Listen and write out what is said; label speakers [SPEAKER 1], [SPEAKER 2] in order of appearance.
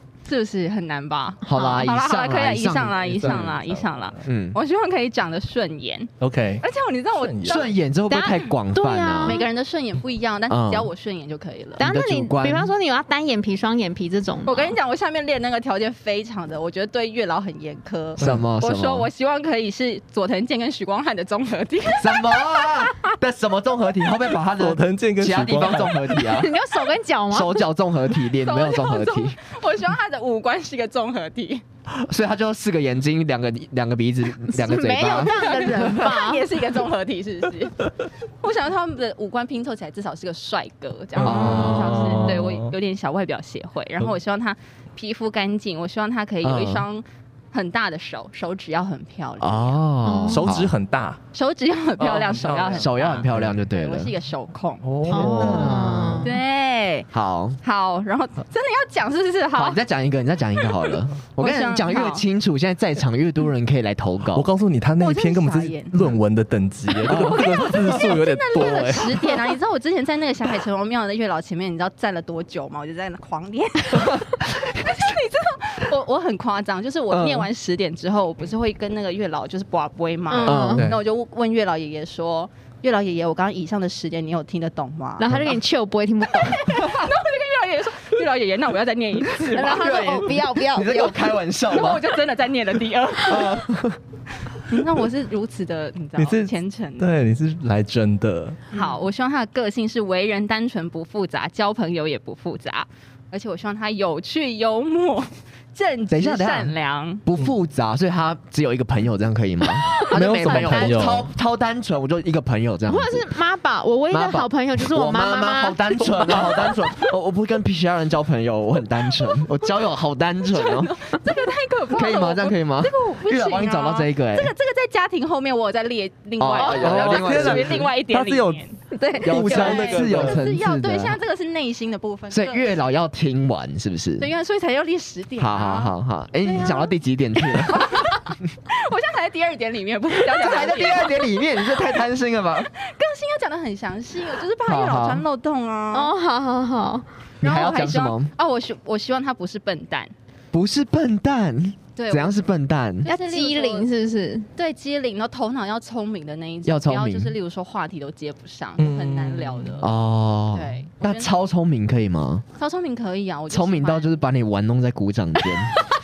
[SPEAKER 1] 是不是很难吧？
[SPEAKER 2] 好啦，啊以
[SPEAKER 1] 好啦好啦，
[SPEAKER 2] 上
[SPEAKER 1] 可以啦，
[SPEAKER 2] 啦，
[SPEAKER 1] 以上啦，以上啦，
[SPEAKER 3] 以上
[SPEAKER 1] 以上啦。
[SPEAKER 2] 嗯，
[SPEAKER 1] 我希望可以讲的顺眼，
[SPEAKER 3] OK，
[SPEAKER 1] 而且哦你知道我
[SPEAKER 3] 顺眼
[SPEAKER 2] 顺眼之后会不会太广泛啊
[SPEAKER 4] 对
[SPEAKER 1] 每？个人的顺眼不一样，但是
[SPEAKER 2] 嗯
[SPEAKER 1] 只要我顺眼就可以了。
[SPEAKER 4] 然后那
[SPEAKER 2] 你的
[SPEAKER 4] 你
[SPEAKER 2] 主观
[SPEAKER 4] 比方说你有要单眼皮、双眼皮这种吗，，
[SPEAKER 1] 我跟你讲，我下面列那个条件非常的，我觉得对月老很严苛。
[SPEAKER 2] 什么？
[SPEAKER 1] 我
[SPEAKER 2] 什么
[SPEAKER 1] 说我希望可以是佐藤健跟许光汉的综合体，
[SPEAKER 2] 什么啊？的什么综合体？后面把他
[SPEAKER 3] 佐
[SPEAKER 2] 的
[SPEAKER 3] 藤健跟
[SPEAKER 2] 其他
[SPEAKER 3] 许
[SPEAKER 2] 地
[SPEAKER 3] 光
[SPEAKER 2] 方
[SPEAKER 3] 汉
[SPEAKER 2] 综合体啊
[SPEAKER 4] 你有手跟脚吗？
[SPEAKER 2] 手脚综合体，脸没有综合
[SPEAKER 1] 手脚
[SPEAKER 2] 体，
[SPEAKER 1] 我希望他的五官是一个综合体，
[SPEAKER 2] 所以他就四个眼睛，两个两个鼻子，两个嘴
[SPEAKER 4] 没有
[SPEAKER 2] 巴
[SPEAKER 4] 这。样的人吧
[SPEAKER 1] 他？也是一个综合体，是不是？ 我想要他们的五官拼凑起来至少是个帅哥，这样子，
[SPEAKER 2] 哦
[SPEAKER 1] 像是对我有点小外表协会。然后我希望他皮肤干净，我希望他可以有一双。很大的手，手指要很漂亮，
[SPEAKER 2] 哦，
[SPEAKER 3] 手指
[SPEAKER 2] 好
[SPEAKER 3] 很大，
[SPEAKER 1] 手指要很漂亮，
[SPEAKER 3] 哦
[SPEAKER 1] 手要很
[SPEAKER 2] 手要很漂亮就对
[SPEAKER 1] 对我
[SPEAKER 2] 了
[SPEAKER 1] 是。一个手控，
[SPEAKER 4] 哦，
[SPEAKER 1] 对。
[SPEAKER 2] 好，
[SPEAKER 1] 好，然后真的要讲是不是？
[SPEAKER 2] 好，
[SPEAKER 1] 好
[SPEAKER 2] 你，再讲一个，你再讲一个好了。我跟
[SPEAKER 1] 我想
[SPEAKER 2] 你讲越清楚，现在在场越多人可以来投稿。
[SPEAKER 3] 我告诉你，他那一篇根本
[SPEAKER 1] 我真的傻
[SPEAKER 3] 是
[SPEAKER 1] 眼
[SPEAKER 3] 论文的等级耶，这个这个字数有点多
[SPEAKER 1] 练了
[SPEAKER 3] 哎。
[SPEAKER 1] 十点啊！你知道我之前在那个霞海城隍庙的月老前面，你知道站了多久 吗？我就在那狂练。但是你知道，我我很夸张，就是我念完十点之后，我不是会跟那个月老就是卜龟嘛？
[SPEAKER 4] 嗯，
[SPEAKER 3] 对
[SPEAKER 1] 那我就问月老爷爷说：“月老爷爷，我刚刚以上的十点，你有听得懂吗？”
[SPEAKER 4] 然后他就给你 chill 不会听不 懂，
[SPEAKER 1] 月老爷爷说：“月老爷爷，那我要再念一次。”
[SPEAKER 4] 然后他说哦不要不要，
[SPEAKER 2] 你在跟我开玩笑
[SPEAKER 1] 然后
[SPEAKER 2] 吗
[SPEAKER 1] 我？就真的再念了第二。 嗯那我是如此的，你知
[SPEAKER 3] 你
[SPEAKER 1] 道
[SPEAKER 3] 是
[SPEAKER 1] 虔诚。
[SPEAKER 3] 对，你是来真的，
[SPEAKER 4] 嗯
[SPEAKER 1] 好，我希望他的个性是为人单纯不复杂，交朋友也不复杂，而且我希望他有趣幽默、正
[SPEAKER 2] 等
[SPEAKER 1] 直
[SPEAKER 2] 一下等一下
[SPEAKER 1] 善良。
[SPEAKER 2] 不复杂，所以他只有一个朋友，这样可以吗？他就
[SPEAKER 3] 没有什么朋友
[SPEAKER 2] 超超单纯，我就一个朋友这样子。
[SPEAKER 4] 或者是妈宝，我唯一的好朋友就是
[SPEAKER 2] 我
[SPEAKER 4] 妈
[SPEAKER 2] 妈，好
[SPEAKER 4] 妈。
[SPEAKER 2] 单纯啊，好单纯。我我不跟其他人交朋友，我很单纯，我交友好单纯哦。
[SPEAKER 1] 太可怕
[SPEAKER 2] 可
[SPEAKER 1] 了，
[SPEAKER 2] 以吗？这样可
[SPEAKER 1] 以。
[SPEAKER 2] 以吗
[SPEAKER 1] 这？个我不
[SPEAKER 2] 月
[SPEAKER 1] 行、
[SPEAKER 2] 老
[SPEAKER 1] 啊。
[SPEAKER 2] 帮你找到这一个，哎
[SPEAKER 1] 这，个这个在家庭后面我有在列另外
[SPEAKER 2] 哦
[SPEAKER 1] 一
[SPEAKER 2] 哦
[SPEAKER 1] 个，
[SPEAKER 2] 哦
[SPEAKER 1] 这个属于另外一点
[SPEAKER 3] 它是有
[SPEAKER 1] 里面。对，
[SPEAKER 2] 有
[SPEAKER 3] 互相那
[SPEAKER 2] 层
[SPEAKER 3] 个
[SPEAKER 2] 次，有层
[SPEAKER 1] 是
[SPEAKER 2] 次
[SPEAKER 1] 要
[SPEAKER 2] 的。
[SPEAKER 1] 对，像这个是内心的部分。
[SPEAKER 2] 所以
[SPEAKER 1] 个
[SPEAKER 2] 月老要听完是不是？
[SPEAKER 1] 对呀，所以才要列十点、
[SPEAKER 2] 好
[SPEAKER 1] 啊
[SPEAKER 2] 好，好好，哎，你讲到第几点去了？
[SPEAKER 1] 我现在才在第二点里面，不是讲讲
[SPEAKER 2] 这还在第二点里面，你这太贪心了吧？
[SPEAKER 1] 个性要讲的很详细，我就是怕月老钻漏洞啊。
[SPEAKER 4] 哦，好好好，
[SPEAKER 2] 你
[SPEAKER 1] 然后
[SPEAKER 2] 还要
[SPEAKER 1] 我还
[SPEAKER 2] 讲
[SPEAKER 1] 希
[SPEAKER 2] 什
[SPEAKER 1] 望
[SPEAKER 2] 么？
[SPEAKER 1] 哦，我希我希望他不是笨蛋，
[SPEAKER 2] 不是笨蛋，
[SPEAKER 1] 对，
[SPEAKER 2] 怎样是笨蛋？
[SPEAKER 4] 要
[SPEAKER 1] 就是例
[SPEAKER 4] 机
[SPEAKER 1] 如说
[SPEAKER 4] 灵是不是？
[SPEAKER 1] 对机灵，然后头脑要聪明的那一种，
[SPEAKER 2] 要聪明
[SPEAKER 1] 不就是例如说话题都接不上，
[SPEAKER 3] 嗯
[SPEAKER 1] 很难聊的。
[SPEAKER 2] 哦，
[SPEAKER 1] 对，
[SPEAKER 2] 那
[SPEAKER 1] 我觉得
[SPEAKER 2] 超聪明可以吗？
[SPEAKER 1] 超聪明可以啊，我就喜欢
[SPEAKER 2] 聪明到就是把你玩弄在鼓掌 间。